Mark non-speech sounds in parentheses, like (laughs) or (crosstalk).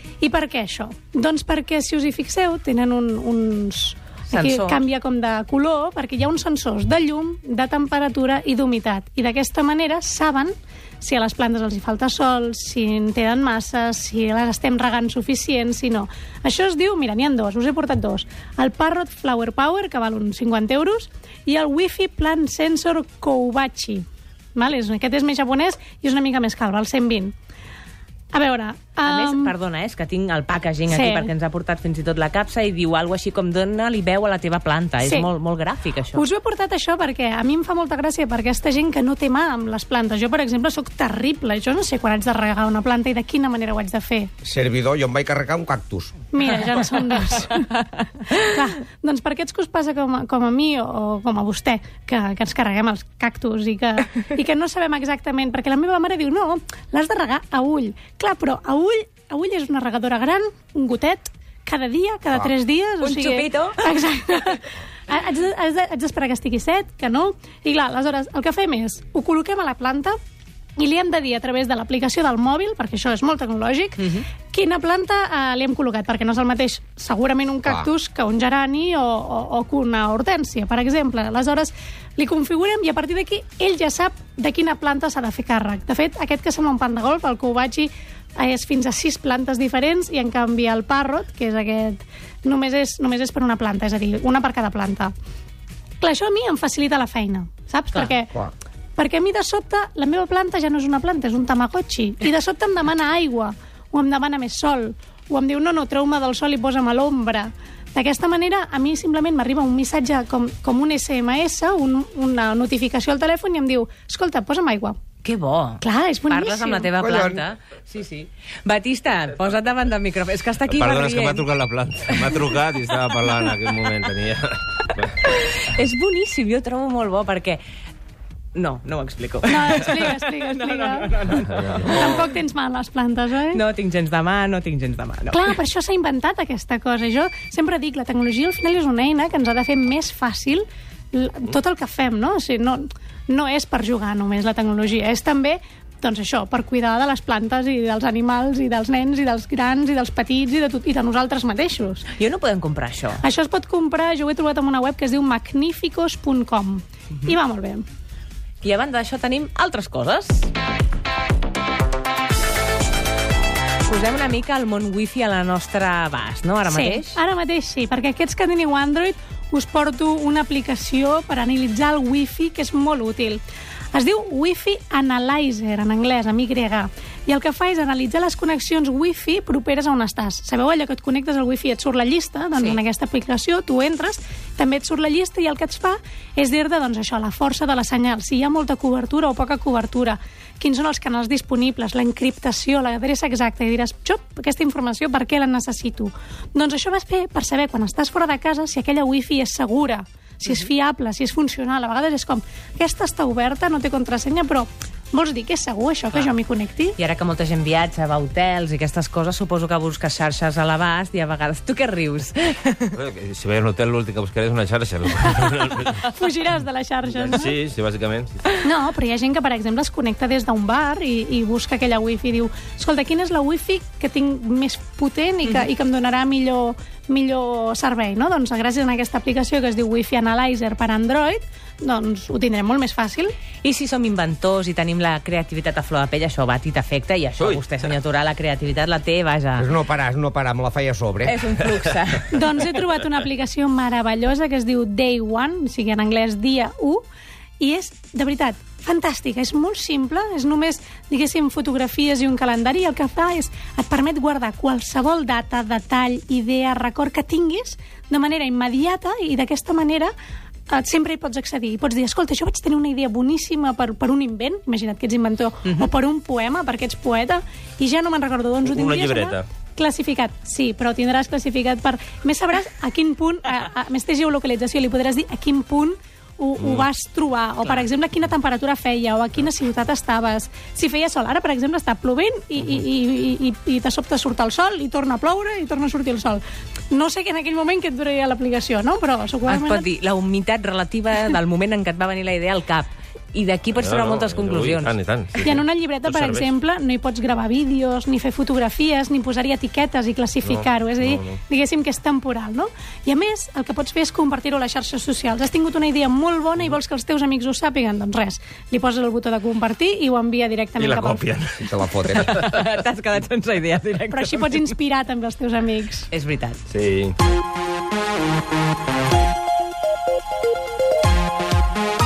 I per què això? Doncs perquè, si us hi fixeu, tenen un, uns... Aquí Sensors. canvia com de color perquè hi ha uns sensors de llum, de temperatura i d'humitat. I d'aquesta manera saben si a les plantes els hi falta sol, si en tenen massa, si les estem regant suficient, si no. Això es diu, mira, n'hi ha dos, us he portat dos. El Parrot Flower Power, que val uns 50 euros, i el Wi-Fi Plant Sensor Koubachi. Val? És, aquest és més japonès i és una mica més car, val 120. A veure... A més, em, perdona, eh, és que tinc el packaging Um, Sí. aquí perquè ens ha portat fins i tot la capsa i diu alguna així com dona-li veu a la teva planta. Sí. És molt, molt gràfic, això. Us ho he portat això perquè a mi em fa molta gràcia per aquesta gent que no té mà amb les plantes. Jo, per exemple, sóc terrible. Jo no sé quan haig de regar una planta i de quina manera ho haig de fer. Servidor, jo em vaig carregar un cactus. Mira, ja no (laughs) són dos. Clar, doncs per aquests que us passa com a, com a mi o com a vostè, que, que ens carreguem els cactus i que, i que no sabem exactament, perquè la meva mare diu, no, l'has de regar a ull. Clar, però a ull, a ull és una regadora gran, un gotet, cada dia, cada Ah. tres dies... Un (laughs) xupito. Exacte. Eh, Haig de- haig de- haig d'esperar que estigui set, que no. I clar, aleshores, el que fem és, ho col·loquem a la planta i li hem de dir a través de l'aplicació del mòbil, perquè això és molt tecnològic, quina planta eh, li hem col·locat, perquè no és el mateix segurament un Clar. cactus que un gerani o, o, o que una hortènsia, per exemple. Aleshores, li configurem i a partir d'aquí ell ja sap de quina planta s'ha de fer càrrec. De fet, aquest que sembla un pan de golf, el Koubachi, és fins a sis plantes diferents i en canvi el Parrot, que és aquest, només és, només és per una planta, és a dir, una per cada planta. Clar, això a mi em facilita la feina, saps? Clar, perquè clar. perquè a mi de sobte la meva planta ja no és una planta, és un tamagotxi. I de sobte em demana aigua, o em demana més sol, o em diu no, no, treu-me del sol i posa'm a l'ombra. D'aquesta manera, a mi simplement m'arriba un missatge com, com un SMS, un, una notificació al telèfon i em diu, escolta, posa'm aigua. Que bo. Clar, és boníssim. Parles amb la teva Collons. planta. Sí, sí. Batista, posa't davant del micròfon. És que està aquí Perdona, és que m'ha barrient. trucat la planta. (laughs) M'ha trucat i estava parlant en aquell moment. Tenia... És boníssim, jo ho trobo molt bo, perquè... No, no ho explico. No, explica, explica, explica. (laughs) No, no, no, no, no. Tampoc tens mal les plantes, oi? no tinc gens de mà, no tinc gens de mà. No. Clar, per això s'ha inventat aquesta cosa. Jo sempre dic, la tecnologia al final és una eina que ens ha de fer més fàcil l- tot el que fem, no? O sigui, no, no és per jugar només la tecnologia, és també doncs això, per cuidar de les plantes i dels animals i dels nens i dels grans i dels petits i de, tot, i de nosaltres mateixos. Jo no podem comprar això. Això es pot comprar, jo ho he trobat en una web que es diu magnificos.com i va molt bé. I a banda d'això tenim altres coses. Posem una mica el món wifi a la nostra abast, no?, ara mateix. Sí, ara mateix sí, perquè aquests que teniu Android us porto una aplicació per analitzar el wifi que és molt útil. Es diu Wi-Fi Analyzer, en anglès, amb Y, i el que fa és analitzar les connexions Wi-Fi properes a on estàs. Sabeu allò que et connectes al Wi-Fi i et surt la llista? Doncs Sí. sí. en aquesta aplicació tu entres, també et surt la llista i el que et fa és dir-te doncs, això, la força de la senyal, si hi ha molta cobertura o poca cobertura, quins són els canals disponibles, la encriptació, l'adreça exacta, i diràs, xop, aquesta informació per què la necessito? Doncs això vas fer per saber quan estàs fora de casa si aquella wifi és segura, si és fiable, si és funcional. A vegades és com, aquesta està oberta, no té contrasenya, però vols dir que és segur això, que jo m'hi connecti? I ara que molta gent viatja, va a hotels i aquestes coses, suposo que busques xarxes a l'abast i a vegades... Tu què rius? (laughs) Si veia un hotel, l'últim que buscaré és una xarxa. No? Fugiràs de les xarxes, no? Sí, sí, bàsicament. Sí. No, però hi ha gent que, per exemple, es connecta des d'un bar i, i busca aquella wifi i diu escolta, quina és la wifi que tinc més potent i que, i que em donarà millor, millor servei, no? Doncs gràcies a aquesta aplicació que es diu Wifi Analyzer per Android, doncs ho tindrem molt més fàcil. I si som inventors i tenim la creativitat a flor de pell, això va a ti t'afecta i això, Ui. vostè, senyor Torà, la creativitat la té, Ah. vaja. És no parar, és no parar, me la feia a sobre. És un flux. (laughs) doncs he trobat una aplicació meravellosa que es diu Day One, o sigui, en anglès dia 1, i és, de veritat, fantàstica, és molt simple, és només, diguéssim, fotografies i un calendari, i el que fa és, et permet guardar qualsevol data, detall, idea, record que tinguis de manera immediata i d'aquesta manera eh, sempre hi pots accedir. I pots dir, escolta, jo vaig tenir una idea boníssima per, per un invent, imagina't que ets inventor, o per un poema, perquè ets poeta, i ja no me'n recordo d'on ho Mhm. Una tindries. llibreta. allà Classificat, sí, però ho tindràs classificat per... Més sabràs a quin punt... A, a, més té geolocalització, li podràs dir a quin punt ho, ho vas trobar, o per exemple quina temperatura feia, o a quina ciutat estaves si feia sol, ara per exemple està plovent i, i, i, i, i de sobte surt el sol i torna a ploure i torna a sortir el sol no sé que en aquell moment que et duraria l'aplicació no? però Es segurament pot dir la humitat relativa del moment en què et va venir la idea al cap. I d'aquí pots treure moltes conclusions. I tant, i tant. Sí, I en sí. una llibreta, Tot per serveix. exemple, no hi pots gravar vídeos, ni fer fotografies, ni posar-hi etiquetes i classificar-ho. No, és a dir, no, no. diguéssim que és temporal, no? I a més, el que pots fer és compartir-ho a les xarxes socials. Has tingut una idea molt bona i vols que els teus amics ho sàpiguen? Doncs res, li poses el botó de compartir i ho envia directament I la cap al... còpien. I te la foten. (laughs) T'has quedat sense idea directament. Però així pots inspirar també els teus amics. És veritat. Sí.